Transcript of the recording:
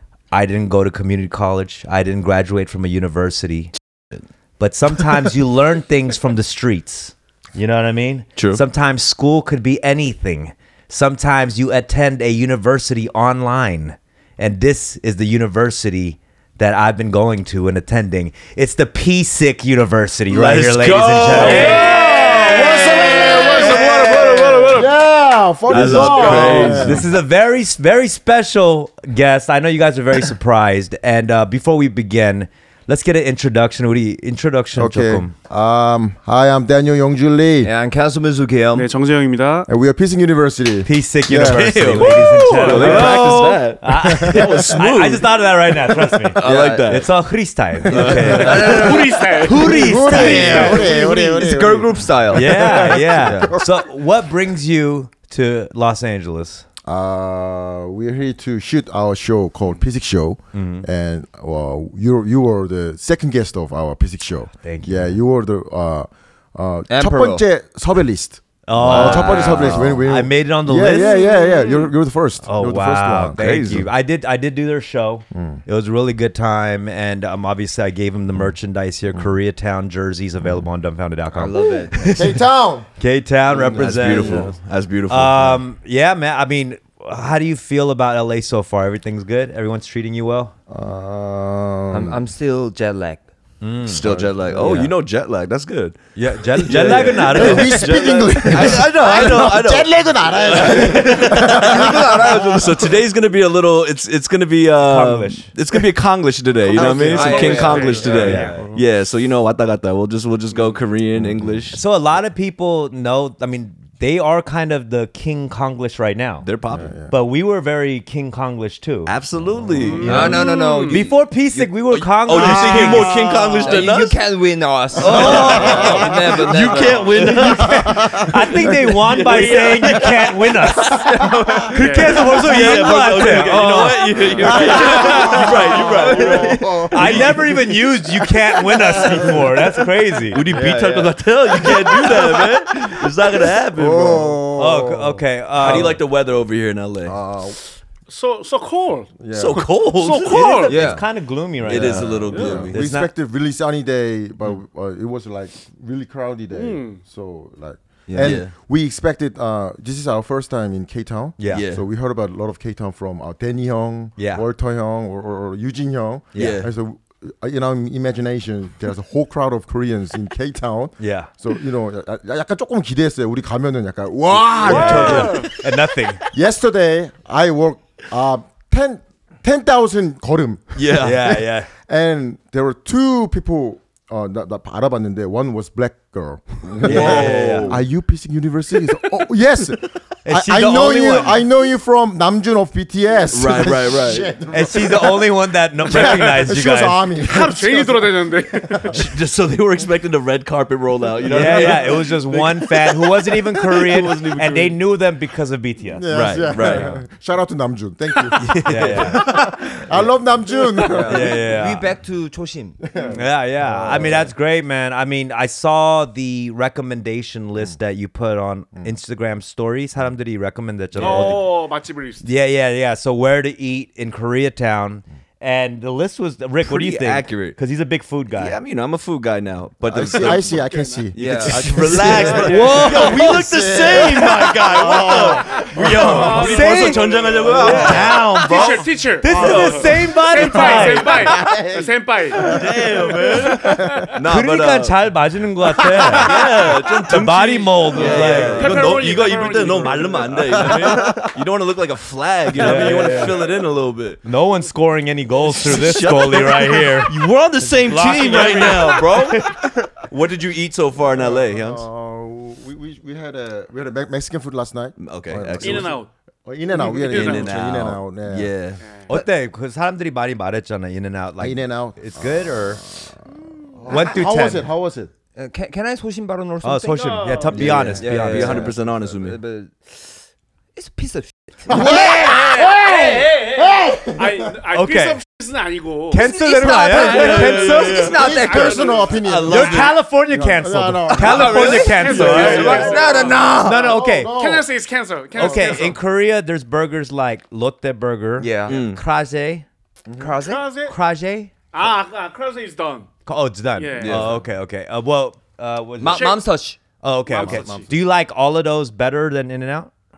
I didn't go to community college. I didn't graduate from a university. But sometimes you learn things from the streets. You know what I mean? True. Sometimes school could be anything. Sometimes you attend a university online. And this is the university that I've been going to and attending. It's the PSIC University right Let's here, ladies go. and gentlemen. Yeah, fuck That's it all. crazy. This is a very, very special guest. I know you guys are very surprised. And uh, before we begin, let's get an introduction. What do you, introduction, Okay. Jokum. Um, hi, I'm Daniel Yongju Lee, 예, 안카스미즈요 네, 정재영입니다. and we are Peace University. PSIC Yeah. University, Ew. ladies and they gentlemen. practiced that. that was smooth. I, I just thought of that right now. Trust me. I like that. It's all Hris time. Hris Hooray, time. hooray, hooray, hooray, It's hooray. girl group style. Yeah, yeah. So, what brings you to Los Angeles? Uh, we're here to shoot our show called Physics Show, Mm-hmm. and uh, you you were the second guest of our Physics Show. Thank you. Yeah, you were the uh, uh, 첫 Emperor. 번째 섭외 list. Oh, Uh, 첫 번째 섭외 list. When, when, I made it on the yeah, list. Yeah, yeah, yeah. You're you're the first. Oh you're the first wow! one. Thank Crazy. you. I did. I did do their show. It was a really good time, and um, obviously I gave them the merchandise here. Koreatown jerseys available on dumbfounded.com. I love it. K Town. K Town That's represents. beautiful. That's beautiful. Um, yeah, man. I mean, how do you feel about LA so far? Everything's good. Everyone's treating you well. Um, I'm, I'm still jet lagged. Still jet lag. Oh, Yeah. you know jet lag. That's good. Yeah, jet, jet lag or not? we speak uh, English. I, I know. I know. I know. jet lag은 알아요. Uh, so today's gonna be a little. It's it's gonna be uh, Konglish. It's gonna be a Konglish today. You know what I mean? Okay. Some Yeah, King yeah, Konglish yeah, today. yeah, Yeah, So you know, 왔다 갔다. We'll just we'll just go Korean, English. So a lot of people know. I mean, they are kind of the King Konglish right now. They're popping. but we were very King Konglish too. Absolutely. No, no, no, no. You- Before PSIC, we were Konglish. Oh, you think you're more King no, Konglish than you, you us? can't win us. Oh. never, never. You can't win. I think they won by saying you can't win us. 국회에서 벌써 이긴 것 but- 같아요. okay, okay, 어. You know what? You, you're right. You're right. You're right. You're right. I never even used you can't win us before. That's crazy. 우리 비탈 것 같아요. You can't do that, man. It's not gonna happen, bro. Oh, c- okay. Um, How do you like the weather over here in LA? Uh, So so cold. So cold. It So cold. is a, yeah. It's kind of gloomy right It now. is a little gloomy. we It's not- Hmm. expected really sunny day, but uh, it was like really crowded day. So like, Yeah. and Yeah. we expected. Uh, this is our first time in K Town. Yeah. Yeah. So we heard about a lot of K Town from our Danny Hyung, Yeah. Walter Hyung, or, or, or Eugene Hyung. Yeah. And so uh, in our imagination, there's a whole crowd of Koreans in K Town. Yeah. So you know, 야- 야- 약간 조금 기대했어요. 우리 가면은 약간 와. And nothing. Yesterday I walked uh, 10 10,000 걸음. Yeah. Yeah, yeah. And there were two people uh, that, that 알아봤는데 one was black girl. yeah, Are you Pissing University? So, oh, yes. I, she I the know only you. one? I know you from Namjoon of BTS. Right, right, right. Shit. And she's the only one that no- recognized you She was guys. army. 하루 종일 돌아다녔는데. Just so they were expecting the red carpet rollout. You know Yeah, what I mean? yeah. It was just one fan who wasn't even Korean, and they knew them because of BTS. Yes, Right, yeah. right. Shout out to Namjoon. Thank you. Yeah, yeah, I love Namjoon. yeah. yeah, We yeah. back to Choshim. Yeah, yeah. I mean, that's great, man. I mean, I saw the recommendation list that you put on Instagram stories. 사람들이 recommended 어 맛집 리스트. Yeah, yeah, yeah. So where to eat in Koreatown. And the list was Rick, what do you Pretty think? accurate. Because he's a big food guy. Yeah, I mean, I'm a food guy now, but the, I see. the- I see. I can see. yeah, I- relax. Oh, bro. Whoa. Yo, we look the same, my guy. What the? Yo, 우리 벌써 Same. 전쟁하자고요? I'm down, bro. 티셔 티셔. This is the same body 어, type. 센파이 센파이 센파이. Nah, but, 그러니까 uh, 잘 맞는 것 같아. The body mold. was like- 이거 너 pepperoni, 이거 입을 때 pepperoni. 너무 말르면 안 돼. You, know what I mean? you don't want to look like a flag. You know what I mean? You want to fill it in a little bit. No one's scoring any goals through this goalie right here. We're on the same Locking team right now, bro. what did you eat so far in LA, Hans? Uh, we, we, we had a we had a Me- Mexican food last night. Oh, Okay, Uh, excellent. In and out. uh, in and out. We had In and in and out. Yeah. Yeah. 어때? 그 사람들이 많이 말했잖아. In and out. Like In and out. It's good or one through Uh, How ten? was it? How was it? Uh, can, can I Choshim Baron or Oh, something? 소심. Yeah, tough. be honest. Yeah, be yeah, honest. be 100 percent honest with Uh, me. but it's a piece of shit. I I Okay. piece of shit 캔슬은 아니고. cancel 되는 It's 거 not 아니야? that- 그냥 cancel? It's not that personal opinion. I You're California No, no, cancel. no. California cancel. Yeah, alright? yeah, yeah. No, no, no, no. Okay. Can I say it's cancel? Can I say Okay, it's in Korea, there's burgers like Lotte Burger. Yeah. Mm. Kraje. cancel? Krause? Kraje? Ah, ah, Krause is done. Oh, it's done. Yeah. Yeah. Oh, okay, okay. Uh, well, uh, was Ma- it- mom's touch. oh, okay, Mom's okay. Touch. Do you like all of those better than In and Out?